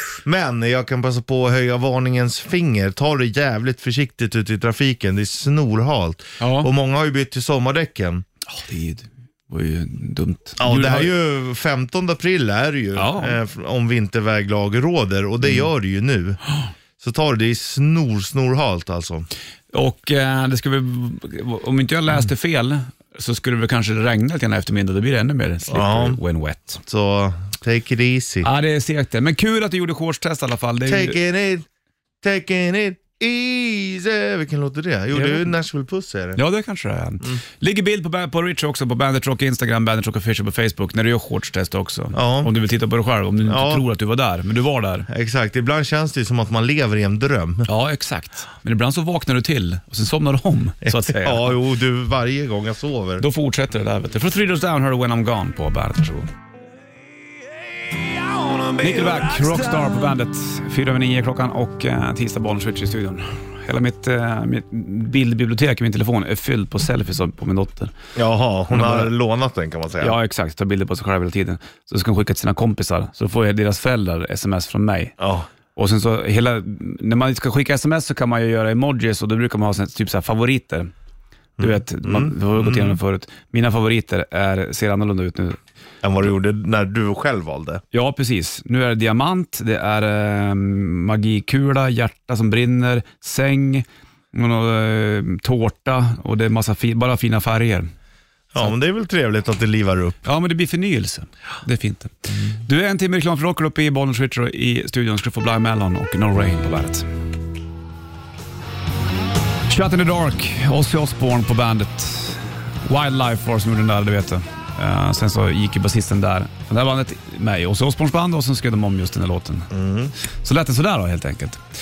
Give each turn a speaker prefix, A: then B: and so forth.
A: Men jag kan passa på att höja varningens finger. Ta det jävligt försiktigt ute i trafiken. Det är snorhalt.
B: Ja.
A: Och många har ju bytt till sommardäcken.
B: Ja, Det är ju- var ju dumt.
A: Ja,
B: Jul-
A: det är ju 15 april är det ju
B: Ja. Mm.
A: eh, om vinterväglag råder och det gör det ju nu. Så tar det, det är snor, snorhalt alltså.
B: Och eh, det skulle, om inte jag
A: Mm.
B: läste fel så skulle det väl kanske regna lite grann i eftermiddag. Då blir det ännu mer slippery
A: Ja.
B: when wet.
A: Så take it easy.
B: Ja, det är segt det. Men kul att du gjorde shortstest i alla fall. Ah, Det är ju-
A: Taking it, taking it easy. Vilken låt är det? Jo,
B: Jag
A: det är
B: vet
A: ju
B: inte.
A: Nashville Puss är det.
B: Ja, det kanske det är. Ligger bild på, ba- på Rich också på Bandit Rock Instagram, Bandit Rock Official på Facebook när du gör shortstest också.
A: Ja.
B: Om du vill titta på dig själv, om du inte
A: Ja.
B: tror att du var där, men du var där.
A: Exakt, ibland känns det ju som att man lever i en dröm.
B: Ja, exakt. Men ibland så vaknar du till och sen somnar du om, så att säga.
A: Ja, jo, du, varje gång jag sover.
B: Då fortsätter det där vet du. Från Three Doors Down hör du When I'm Gone på bandet. Nickelback, Rockstar på bandet. Fyra över nio klockan och eh, tisdag Bollnäs i studion. Hela mitt, eh, mitt bildbibliotek i min telefon är fyllt på selfies av- på min dotter.
A: Jaha, hon
B: har
A: har lånat den kan man säga.
B: Ja, exakt. Tar bilder på sig själv hela tiden. Så ska hon skicka till sina kompisar, så får jag deras föräldrar sms från mig.
A: Ja.
B: Och sen så hela, när man ska skicka sms så kan man ju göra emojis och då brukar man ha sån- typ så här favoriter. Du vet, man, vi har ju gått igenom det förut. Mina favoriter är, ser annorlunda ut nu.
A: Än vad du gjorde när du själv valde.
B: Ja, precis. Nu är det diamant, det är eh, magikula, hjärta som brinner, säng, och någon, eh, tårta och det är massa fi- bara fina färger.
A: Ja, men det är väl trevligt att det livar upp.
B: Ja, men det blir förnyelse. Det är fint. Du är en timme reklam för Rocker uppe i Bollnäs Ritcher i studion. Ska du få Blind Melon och No Rain på bandet. Shut in the Dark, Ozzy Osbourne på bandet. Wildlife var som gjorde den där, det vet du. Eh, sen så gick ju basisten där, från det här bandet, med i Ozzy Osbournes band och sen skrev de om just den här låten.
A: Mhm.
B: Så lät det sådär då helt enkelt.